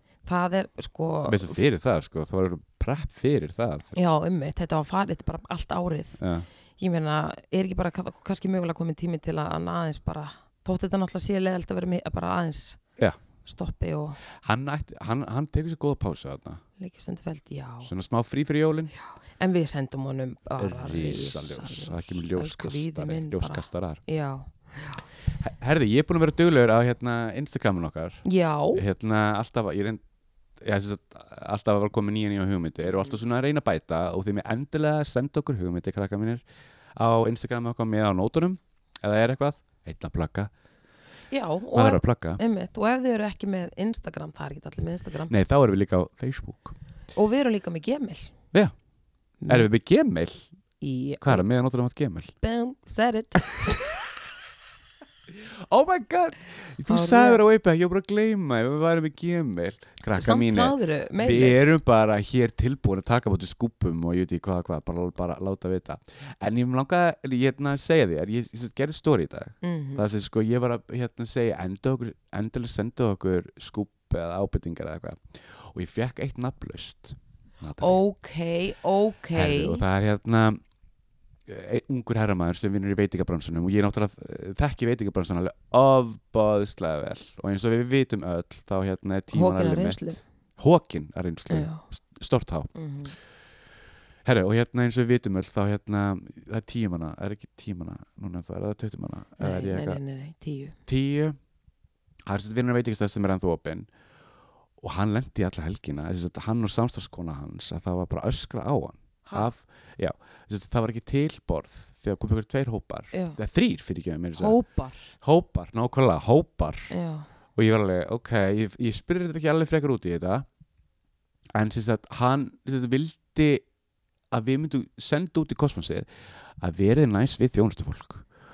Það er sko, Veistu fyrir það sko, það var prep fyrir það já ummitt, þetta var farið bara allt árið. Já, ég meina, er ekki bara ka- kannski mögulega komin tími til að hann aðeins bara, þótt þetta náttúrulega sé leðalt að vera mi- að bara aðeins Já. stoppi og hann, ætti- hann, hann tekur sér góða pása þarna leikistundu fælt, já svona smá frí fyrir jólin en við sendum honum bara risaljós, sko, það kemur Elsku Víðir ljóskastari minn bara. ljóskastarar já, herði, ég er búin að vera duglegur á hérna, Instagramin okkar já, hérna, alltaf, ég reynd Já, sem sagt, alltaf að vera komið nýja nýja hugmyndir og alltaf svona að reyna að bæta og þeim ég endilega senda okkur hugmyndir krakka mínir á Instagram okkar með á nótunum eða er eitthvað, eitthvað að plugga já og, maður er að plugga einmitt, og ef þið eru ekki með Instagram það er ekki allir með Instagram Nei, þá erum við líka á Facebook og við erum líka með Gmail Já. Með- Erum við með Gmail? í Hvað er það? Meðan notur um átt Gmail? boom, said it Oh my god! Þú Það er sagður á Wayback, ég var bara að gleyma ef við værum með Gmail Krakka samt mínu, sáður við erum bara hér tilbúin að taka bátu skúpum og ég veit ekki hvað, hvað, bara, bara láta vita En ég langa, ég hérna að segja þér, ég, ég gerði stóri í dag mm Það sem sko ég var að hérna segja enda okkur, endilega senda okkur skúp eða ábyrtingar eða eitthvað Og ég fekk eitt nafnlaust Natalie. ok, ok Herðu, og það er hérna eh, einn ungur herramæður sem vinnur í veitingabransunum og ég náttúrulega eh, þekki veitingabransun alveg ofbáðslega vel og eins og við vitum öll þá hérna er tíman hókina alveg reynslu hókin að reynslu, já, stort há mhm. herru og hérna eins og við vitum öll þá hérna það er tímana, er ekki tímana núna þá er það tautumana nei, er ég nei, eitthvað nei, nei, nei, tíu tíu það er sett vinnur veitingastæð sem er ennþá opinn og hann lendi alla helgina þess að hann og samstafskona hans að það var bara að öskra á hann af, já, þess að það var ekki tilborð þegar komið ykkur tveir hópar já. það er þrýr fyrir ekki að mér hópar hópar, nákvæmlega, hópar já, og ég var alveg, ok, ég, ég spyrir þetta ekki alveg frekar út í þetta en þess að hann sem sagt, vildi að við myndum senda út í kosmosið að verið næs við þjónustufólk